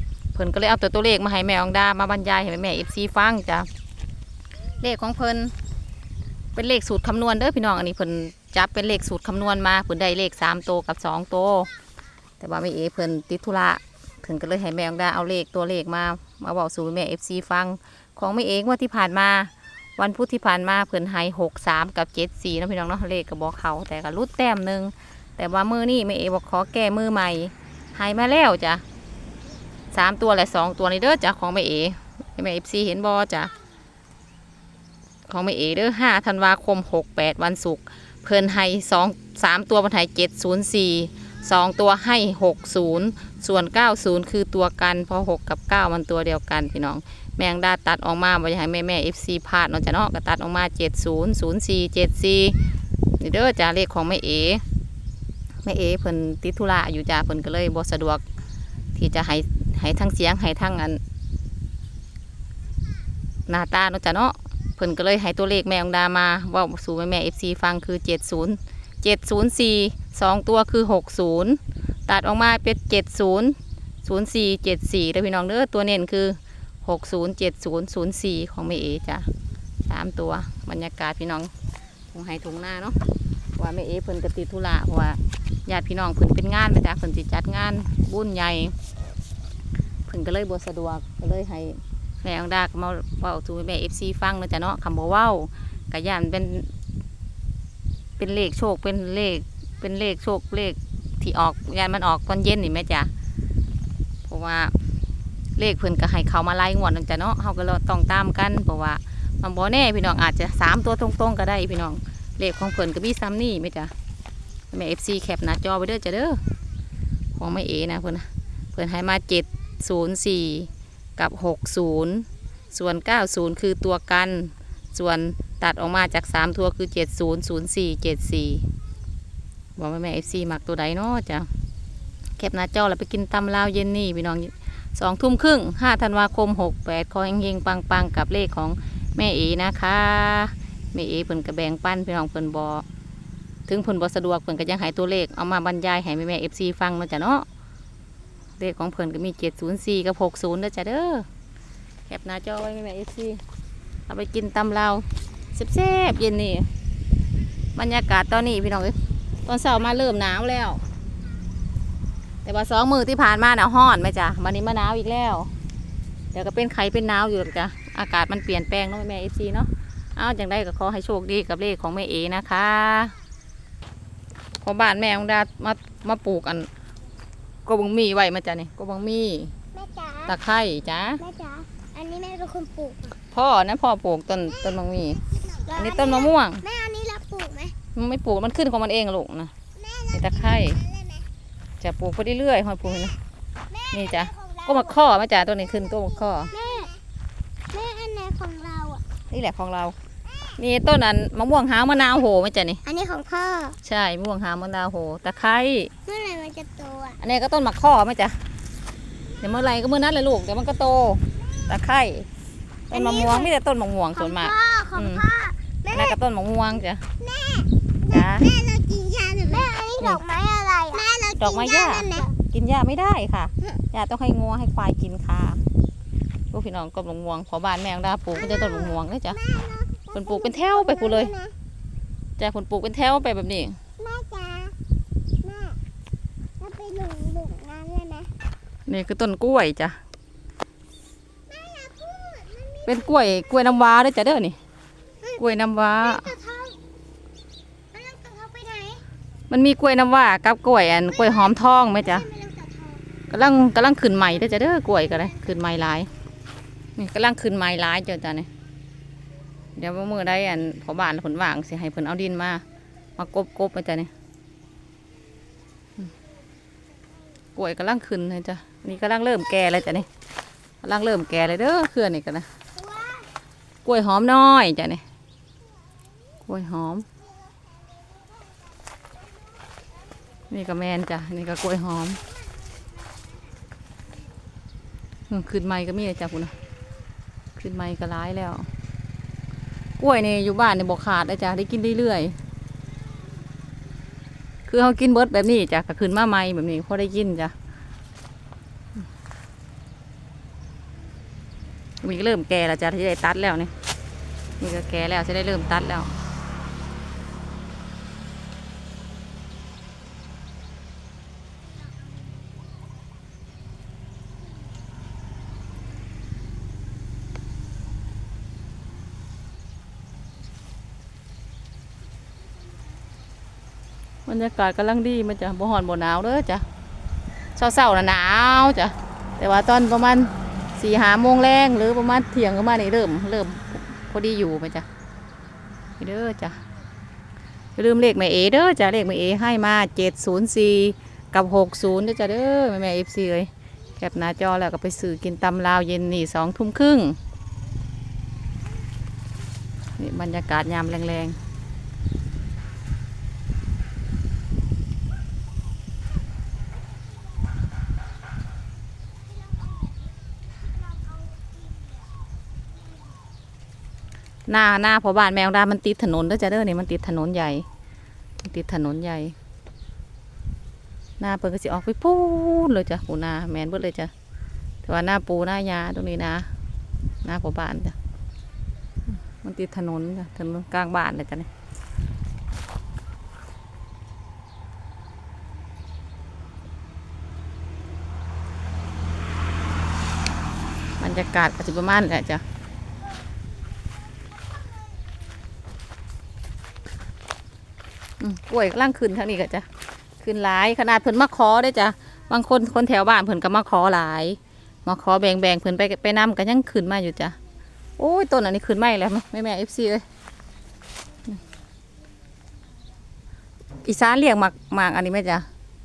เพิ่นก็เลยเอาตัวตัวเลขมาให้แม่องดามาบรรยายให้แม่เอฟซีฟังจ้ะเลขของเพิ่นเป็นเลขสูตรคำนวณเด้อพี่น้องอันนี้เพิ่นจับเป็นเลขสูตรคำนวณมาเพิ่นได้เลขสามโตกับสองโตแต่ว่าแม่เอเพิ่นติดธุระเพิ่นก็เลยให้แม่องดาเอาเลขตัวเลขมามาบอกสู่แม่เอฟซีฟังของแม่เองว่าที่ผ่านมาวันพุธที่ผ่านมาเพิ่นให้หกสามกับเจ็ดสี่นะพี่น้องเนาะเลขก็บอกเขาแต่ก็รุดแต้มหนึ่งแต่ว่ามือนี่แม่เอบอกขอแก้มือใหม่ให้มาแล้วจ้ะ สามตัวและสองตัวนี้เด้อจ้ะของแม่เอแม่เอฟซีเห็นบอจ้ะของแม่เอเด้อห้าธันวาคมหกแปดวันศุกร์เพิ่นให้สองสามตัวบนไทยเจ็ดศูนย์สี่สองตัวให้หกศูนย์ส่วนเก้าศูนย์คือตัวกันพราะหกกับเก้ามันตัวเดียวกันพี่น้อง แมงดาตัดออกมาบ่อยากให้แม่แม่เอฟซีพลาดเนาะจ้ะเนาะก็ตัดออกมาเจ็ดศูนย์ศูนย์สี่เจ็ดสี่นี่เด้อจ้ะเลขของแม่เอแม่เอเพิ่นติดธุระอยู่จ้ะเพิ่นก็เลยบ่สะดวกที่จะให้ ให้ทั้งเสียงให้ทั้งอันหน้าตาเนาะจ้ะเนาะเพิ่นก็เลยให้ตัวเลขแม่องดามาว่าสู่แม่แม่เอฟซีฟังคือเจ็ดศูนย์เจ็ดศูนย์สี่สองตัวคือหกศูนย์ตัดออกมาเป็นเจ็ดศูนย์ศูนย์สี่เจ็ดสี่เด้อพี่น้องเด้อตัวเน้นคือหกศูนย์เจ็ดศูนย์ศูนย์สี่ของแม่เอจ้ะสามตัวบรรยากาศพี่น้องทงไห้ทงหน้าเนาะว่าแม่เอเพิ่นกติดธุระว่าญาติพี่น้องเพิ่นเป็นงานไปจ้ะเพิ่นสิจัดงานบุญใหญ่ เพิ่นก็เลยบ่สะดวกก็เลยให้แม่อังดาก็มาเว้าสู่แม่เอฟซีฟังเนาะจ้ะเนาะคำบ่เว้าก็ย่านเป็น เป็นเลขโชคเป็นเลข เป็นเลขโชคเลขที่ออกย่านมันออกตอนเย็นนี่แม่จ้ะเพราะว่าเลขเพิ่นก็ให้เขามาไล่งวดนั่นจ้ะเนาะเฮาก็เลยต้องตามกันเพราะว่ามันบ่แน่พี่น้องอาจจะสามตัวตรงๆก็ได้พี่น้องเลขของเพิ่นก็มีซ้ำนี่แม่จ้ะแม่เอฟซีแคปหน้าจอไว้เด้อจ้ะเด้อของแม่เอนะเพิ่นเพิ่นให้มาเจ็ด 04 กับ 60 ส่วน 90 คือตัวกัน ส่วนตัดออกมาจาก 3 ตัวคือ 70 04 74 บอกว่แม่ FC มักตัวใดเนาะจ้ะแคปหน้าจอแล้วไปกินตำลาวเย็นนี่พี่น้องสองทุ่มครึ่ง5ธันวาคม68คอเฮงๆปังๆ กับเลขของแม่เอนะคะแม่เอเพิ่นกระแบงปั้นพี่น้องเพิ่นบอถึงเพิ่นบอสะดวกเพิ่นก็ยังให้ตัวเลขเอามาบรรยายให้แม่แม่ FC ฟังเนาะจ้ะเนาะ เลขของเพิ่นก็มีเจ็ดศูนย์สี่กับหกศูนย์เด้อจ้ะเด้อแคปหน้าจอไว้แม่เอฟซีเอาไปกินตำลาแซ่บๆเย็นนี่บรรยากาศตอนนี้พี่น้องเอ้ยตอนเช้ามาเริ่มหนาวแล้ว แต่ว่าสองมือที่ผ่านมาหนาวฮ้อนไหมจ้ะวันนี้มาหนาวอีกแล้ว เดี๋ยวก็เป็นไข้เป็นหนาวอยู่จ้ะอากาศมันเปลี่ยนแปลงเนาะแม่เอฟซีเนาะเอาจังได้ก็ขอให้โชคดีกับเลขของแม่เอนะคะ ขอบ้านแม่ของดามามาปลูกอัน ก็บังมีไว้มาจ้ะนี่ก็บังมีแม่จ๋าตะไคร้จ้ะแม่จ๋าอันนี้แม่เป็นคนปลูกพ่อนะพ่อปลูกต้นต้นบังมี อันนี้ต้นมะม่วง แม่อันนี้เราปลูกไหมมันไม่ปลูกมันขึ้นของมันเองลูกนะ แม่นี่ตะไคร้ได้ไหมจะปลูกไปเรื่อยๆหอยปลูกนะ แม่นี่จ้ะ อัก็มาข้อมาจ้ะตัวนี้ขึ้นก็มาข้อแม่แม่อันไหนของเราอะนี่แหละของเรา นี่ต้นนั้นมะม่วงหาวมะนาวโหมาจ้ะนี่ อันนี้ของพ่อใช่มะม่วงหาวมะนาวโหตะไคร้เมื่อไหร่มันจะโตอะอันนี้ก็ต้นมะข้อมาจ้ะเดี๋ยวเมื่อไหรก็เมื่อนั้นเลยลูกเดี๋ยวมันก็โตตะไคร้ต้นมะม่วงไม่แต่ต้นมะม่วงขส่อวงนมากพ่อของอืมพ่อแม่อันนี้ก็ต้นมะม่วงจ้ะแม่จ้ะแม่เรากินยาหรือแม่อันนี้ดอกไม้อะไรอะแม่เราดอกไม้กินหญ้านั่นนะกินหญ้าไม่ได้ค่ะหญ้าต้องให้งัวให้ควายกินค่ะลูกพี่น้องกบมะม่วงพอบ้านแมงดาปลูกมันจะต้นมะม่วงเลยจ้ะ เพิ่นปลูกเป็นแถวไปพูนเลยจ้ะคนปลูกเป็นแถวไปแบบนี้แม่จ๋าแม่เราไปหลุมหลุมนั้นเลยไหมนี่คือต้นกล้วยจ้ะแม่อย่าพูดมันมีเป็นกล้วยกล้วยน้ำว้าด้วยจ้ะเด้อนี่กล้วยน้ำว้ากระทงมันลงกระทงไปไหนมันมีกล้วยน้ำว้ากับกล้วยอันกล้วยหอมทองไหมจ๊ะไม่ลงกระทงกำลังกำลังขึ้นใหม่ด้วยจ้ะเด้อกล้วยก็เลยขึ้นใหม่หลายนี่กำลังขึ้นใหม่หลายจ้ะจ้ะนี่เดี๋ยวมื่อได้อันพอบานผลว่างสิให้เพิ่นเอาดินมามากบกบไปจ้ะนี่อืมกล้วยกำลังขึ้นเลยจ้ะนี่กำลังเริ่มแก่แล้วจ้ะนี่ยกำลังเริ่มแก่เลยเด้อเครือนนี่กันนะกล้วยหอมน้อยจ้ะนี่ยกล้วยหอม นี่ก็แมนจ้ะนี่ก็กล้วยหอมอืมขึ้นไม้ก็มีเลยจ้ะคุณนะขึ้นไม้ก็ร้ายแล้ว ล้วยนี่อยู่บ้านนี่บอกขาดเลยจ้ะได้กินเรื่อยๆคือเขากินเบิร์ดแบบนี้จ้ะก็ขึ้นมาไม่แบบนี้พอได้กินจ้ะมีก็เริ่มแก่แล้วจ้ะที่ได้ตัดแล้วนี่มีก็แก่แล้วจะได้เริ่มตัดแล้ว รรยากาศกำลังดีมันจะบ่ฮ้อนบ่หนาวเด้อจ้ะเช้าๆนะหนาวจ้ะแต่ว่าตอนประมาณสี่หาโมงแรงหรือประมาณเที่ยงก็มานี่เริ่ม เริ่มพอดีอยู่ไหมจ้ะเด้อจ้ะอย่าลืมเลขแม่เอเด้อจ้ะเลขแม่เอให้มาเจ็ดศูนย์สี่กับหกศูนย์เด้อจ้ะเด้อแม่แม่เอฟซีเลยแคปหน้าจอแล้วก็ไปซื้อกินตำลาวเย็นนี่สองทุ่มครึ่งนี่บรรยากาศยามแรงๆ หน้าหน้าพอบ้านแมวดามันติดถนนด้อจ้ะเด้อนี่มันติดถนนใหญ่มันติดถนนใหญ่ หน้าเปิดก็สิออกไปพูนเลยจ้ะปูนาแมนเบิดเลยจ้ะแต่ว่าหน้าปูหน้ายาตรงนี้นะ หน้าพอบ้านจ้ะมันติดถนนจ้ะถนนกลางบ้านเลยจ้ะนี่บรรยากาศก็สิประมาณนี้แหละจ้ะ อืม กล้วยกำลังขึ้นทางนี้ก็จะขึ้นหลายขนาดเพิ่นมาขอได้จ้ะบางคนคนแถวบ้านเพิ่นก็มาขอหลาย มาขอแบ่งแบ่งเพิ่นไปไปนำก็ยังขึ้นมาอยู่จ้ะโอ้ยต้นอันนี้ขึ้นไม่แล้วแม่แม่เอฟซีเลยอีสานเรียกหมากหมากอันนี้ไหมจ้ะ